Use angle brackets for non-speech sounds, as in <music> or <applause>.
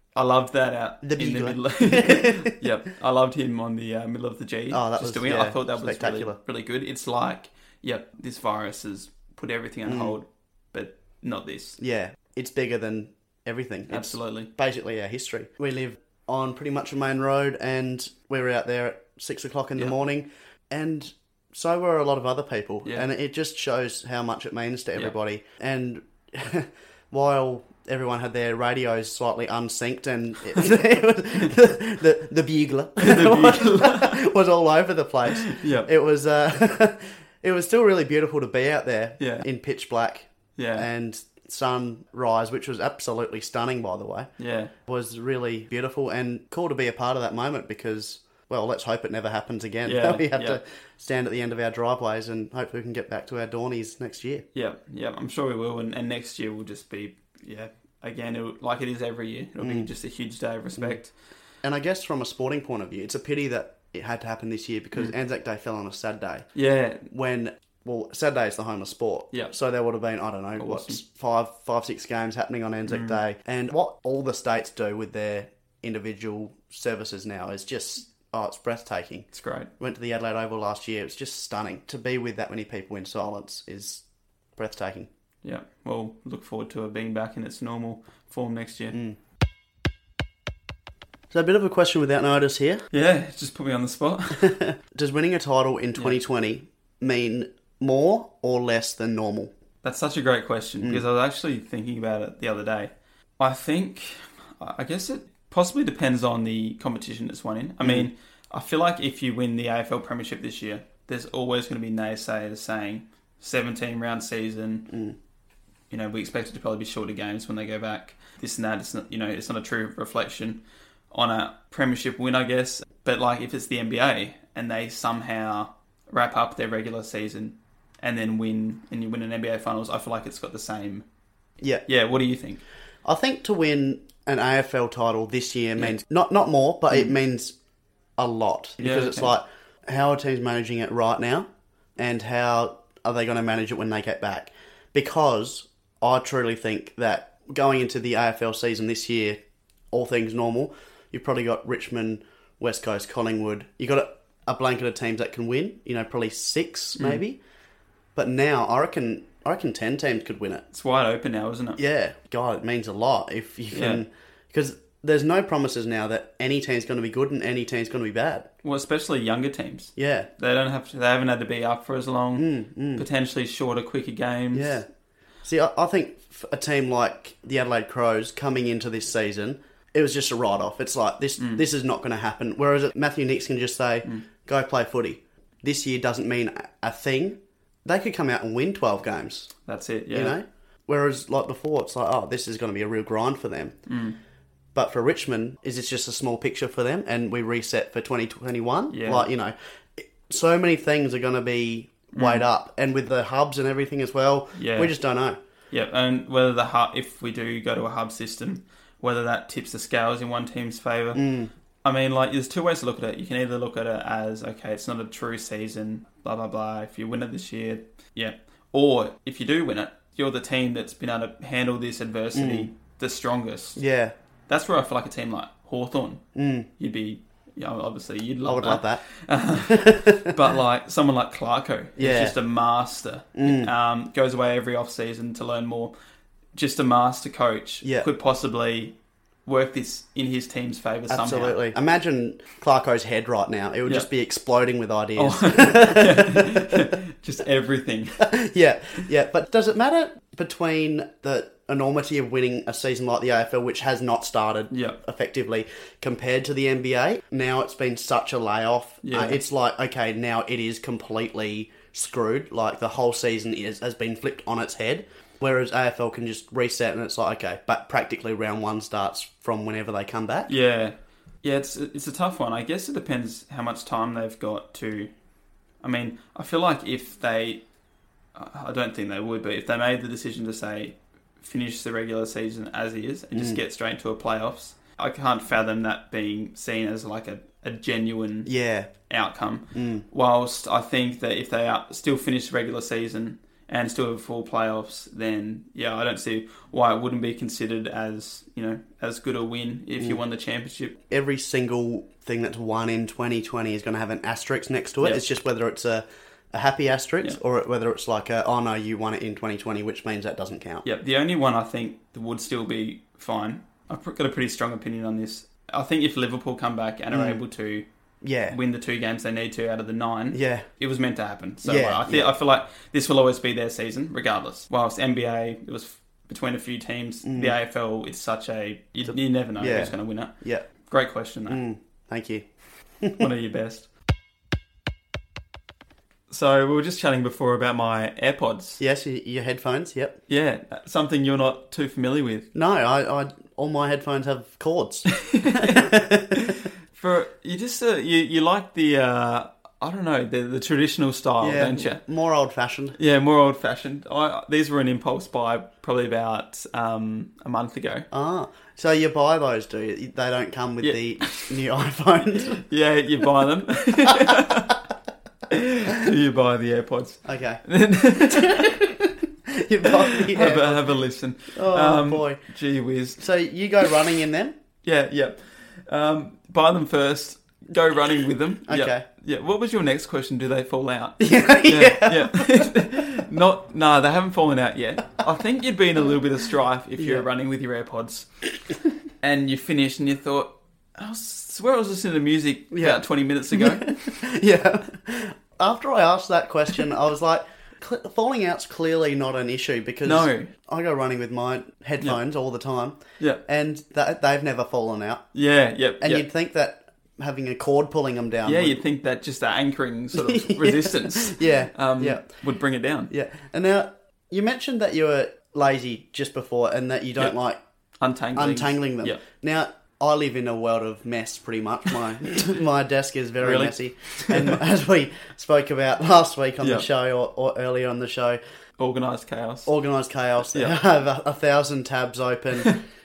I loved that out The in bugler. the <laughs> middle. <laughs> yep, I loved him on the uh, middle of the G. Oh, just that was- doing it. I yeah, thought that was really, spectacular. really good. It's like, yep, this virus has put everything on Mm. hold, but not this. yeah, it's bigger than everything. It's Absolutely. basically our history. We live on pretty much a main road, and we were out there at six o'clock in Yeah. the morning, and so were a lot of other people. Yeah. And it just shows how much it means to everybody. And <laughs> while everyone had their radios slightly <laughs> unsynced, and <laughs> it, it was, the the bugler, bugler. <laughs> was all over <laughs> the place. Yep. It was uh, <laughs> it was still really beautiful to be out there Yeah. in pitch black Yeah. and sunrise, which was absolutely stunning, by the way Yeah. was really beautiful and cool to be a part of that moment because well let's hope it never happens again Yeah, <laughs> we have yeah. to stand at the end of our driveways and hopefully we can get back to our dawnies next year Yep. Yep. I'm sure we will, and, and next year will just be yeah. Again, it'll, like it is every year, it'll Mm. be just a huge day of respect. and i guess from a sporting point of view it's a pity that it had to happen this year Mm. because anzac day fell on a saturday Yeah, when well saturday is the home of sport Yeah. so there would have been i don't know what Awesome. Mm. five five six games happening on anzac day and what all the states do with their individual services now is just oh it's breathtaking it's great. went to the Adelaide Oval last year. It was just stunning. To be with that many people in silence is breathtaking. Yeah. Well, look forward to it being back in its normal form next Mm. year. So, a bit of a question without notice here. Yeah, just put me on the spot. Does winning a title in 2020 mean more or less than normal? That's such a great question because I was actually thinking about it the other day. I think, I I guess it possibly depends on the competition it's won in. I mean, I feel like if you win the AFL Premiership this year, there's always going to be naysayers saying 17 round season. You know, we expect it to probably be shorter games when they go back. This and that. It's not, you know, it's not a true reflection on a Premiership win, I guess. But like, if it's the NBA and they somehow wrap up their regular season and then win and you win an NBA finals, I feel like it's got the same. Yeah. Yeah, what do you think? I think to win an AFL title this year means not not more, but it means a lot because it's okay. like how are teams managing it right now, and how are they going to manage it when they get back? Because I truly think that going into the AFL season this year, all things normal, you've probably got Richmond, West Coast, Collingwood. You got a, a blanket of teams that can win. You know, probably six maybe. But now I reckon I reckon ten teams could win it. It's wide open now, isn't it? Yeah, God, it means a lot if you Yeah. can, because there's no promises now that any team's going to be good and any team's going to be bad. Well, especially younger teams. Yeah, They don't have to, they haven't had to be up for as long. Potentially shorter, quicker games. Mm, yeah. See, I, I think f- a team like the Adelaide Crows coming into this season, it was just a write-off. It's like this, this is not going to happen. Whereas Matthew Nix can just say, "Go play footy." This year doesn't mean a- a thing. They could come out and win twelve games. That's it. Yeah. Mm. you know. Whereas like before, it's like, oh, this is going to be a real grind for them. But for Richmond, is this just a small picture for them? And we reset for 2021? Yeah. Like, you know, it- so many things are going to be weighed up. And with the hubs and everything as well, Mm. Yeah. we just don't know. Yeah, and whether the hub, if we do go to a hub system, whether that tips the scales in one team's favour. Mm. I mean, like, there's two ways to look at it. You can either look at it as, okay, it's not a true season, blah, blah, blah. If you win it this year, yeah. Or if you do win it, you're the team that's been able to handle this adversity Mm. the strongest. Yeah, That's where I feel like a team like Hawthorn, mm. you'd be, yeah, obviously, you'd I love would that. love that. But like someone like Clarko, Yeah. Mm. who's just a master, um, goes away every off season to learn more. Just a master coach Yeah. could possibly work this in his team's favour somehow. Absolutely. Imagine Clarko's head right now. It would Yeah. just be exploding with ideas. Just everything. yeah, yeah. But does it matter between the enormity of winning a season like the AFL, which has not started Yeah. effectively, compared to the NBA? Now it's been such a layoff. Yeah. Uh, it's like, okay, now it is completely screwed. Like the whole season is has been flipped on its head. Whereas AFL can just reset and it's like, okay, but practically round one starts from whenever they come back. Yeah, yeah. It's it's a tough one. I guess it depends how much time they've got to. I mean, I feel like if they, I I don't think they would, but if they made the decision to say finish the regular season as is and just get straight to a playoffs, I can't fathom that being seen as like a, a genuine Yeah, outcome. Whilst I think that if they are, still finish the regular season and still have full playoffs, then yeah, I don't see why it wouldn't be considered as you know as good a win if you won the championship. every single thing that's won in 2020 is going to have an asterisk next to it. Yeah. It's just whether it's a, a happy asterisk Yeah. or whether it's like, a, oh no, you won it in 2020, which means that doesn't count. Yeah, the only one I think that would still be fine. I've pr- got a pretty strong opinion on this. I think if Liverpool come back and are able to Yeah. win the two games they need to out of the nine, Yeah. it was meant to happen. So Yeah, like, I, feel, I feel like this will always be their season, regardless. Whilst NBA, it was f- between a few teams. The AFL, it's such a you, you never know Mm. yeah. who's going to win it. Yeah. Great question, though. Mm, thank you. One of your best. So we were just chatting before about my AirPods. Yes, y- your headphones. Yep. Yeah, something you're not too familiar with. No, I, I all my headphones have <laughs> cords. For you just uh, you you like the uh, I don't know the the traditional style, Oh, don't you? More old fashioned. Yeah, more old fashioned. I these were an impulse buy probably about um, a month ago. Ah, so you buy those, do you? They don't come with Yeah. the new <laughs> iPhones. Yeah, you buy <laughs> them. you buy the AirPods. <laughs> okay. <laughs> you buy the Have, AirPods. a, um, have a listen. Oh boy. Gee whiz. So you go running in them? Yeah, yeah. Um, buy them first. Go running with them. Yeah, Okay. Yeah. What was your next question? Do they fall out? <laughs> yeah. <laughs> Yeah. yeah. <laughs> Not. No, they haven't fallen out yet. I think you'd be in a little bit of strife if you were Yeah. running with your AirPods, and you finished and you thought, I swear I was listening to music Yeah. about twenty minutes <laughs> ago. yeah. After I asked that question, I was like, cl- falling out's clearly not an issue because No. I go running with my headphones all the time, yeah. and th- they've never fallen out. Yeah. Yeah. And yeah. you'd think that having a cord pulling them down, Yeah, would- you'd think that just that anchoring sort of resistance, <laughs> yeah, um, yeah, would bring it down. yeah. And now you mentioned that you were lazy just before, and that you don't Yeah. like Untangling, untangling them. Yeah, Now I live in a world of mess, pretty much. My <laughs> my desk is very Really? messy, and <laughs> as we spoke about last week on Yeah. the show or, or earlier on the show, organized chaos. organised chaos. Yeah. <laughs> I have a, a thousand <laughs> tabs open,